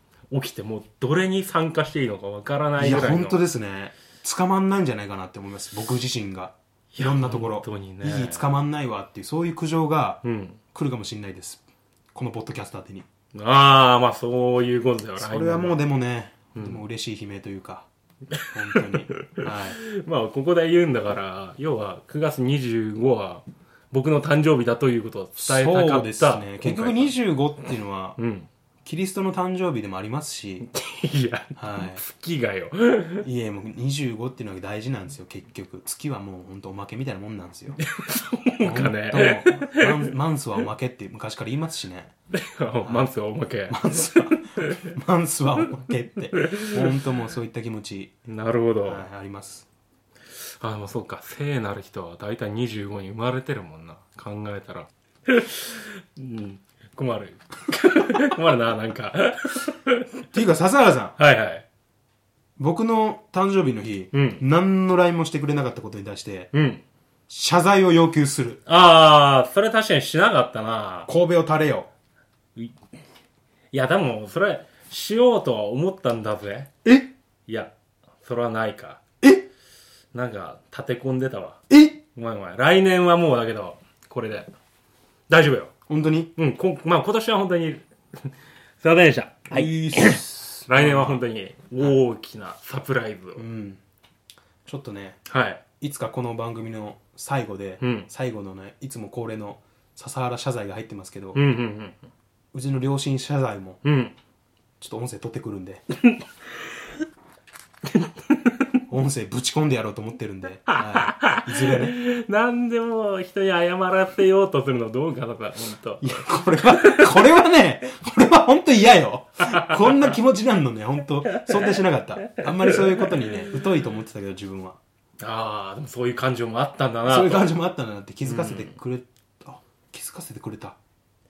起きて、もうどれに参加していいのかわからないいぐや、らいの。本当ですね。捕まんないんじゃないかなって思います。僕自身が。いろんなところ。本当にねいい捕まんないわっていう、そういう苦情がうん。来るかもしれないです。このポッドキャスト宛てに。ああ、まあそういうことだよ、来それはもうね。でもね、でも嬉しい悲鳴という か、本当に。はい。まあここで言うんだから、要は9月25は僕の誕生日だということを伝えたかった。そうですね。結局今回は25っていうのは、うん。 キリストの誕生日でもありますし、いや、は月がよ。い。いえ、もう25っていうのが大事なんですよ、結局。月はもう本当おまけみたいなもんなんですよ。そうかね。本当マンマンスはおまけって昔から言いますし ね。マンスはおまけ。マンスは、マンスはおまけって。本当もうそういった気持ち、なるほど。はい、あります。あ、でもそうか。聖なる人は大体25に生まれてるもんな。考えたら。うん。困る。 困るな、なんか。っていうか、笹原さん、はいはい。僕の誕生日の日、うん何の LINE もしてくれなかったことに対して、うん。謝罪を要求する。ああ、それ確かにしなかったな。神戸を垂れよ。いや、でも、それ、しようとは思ったんだぜ。えいや、それはないか。えなんか、立て込んでたわ。えごめんごめん。来年はもうだけど、これで。大丈夫よ。本当にうん、こんまあ今年は本当 に、すいませんでした。いいっす。来年は本当に大きなサプライズを。うん。ちょっとね、はい。いつかこの番組の最後で、うん最後のね、いつも恒例の笹原謝罪が入ってますけど、ううんうんちの両親謝罪も、うん。うん。ちょっと音声取ってくるんで。音声ぶち込んでやろうと思ってるんで、はい、いずれね。なんでも人に謝らせようとするのどうかとか、本当。いや、これは、これはね、これは本当嫌よ。こんな気持ちなんのね、本当想定しなかった。あんまりそういうことにね、疎いと思ってたけど、自分は。ああ、でもそういう感情もあったんだなそういうと。感じもあったんだなって気づかせてくれ、あ、気づかせてくれた。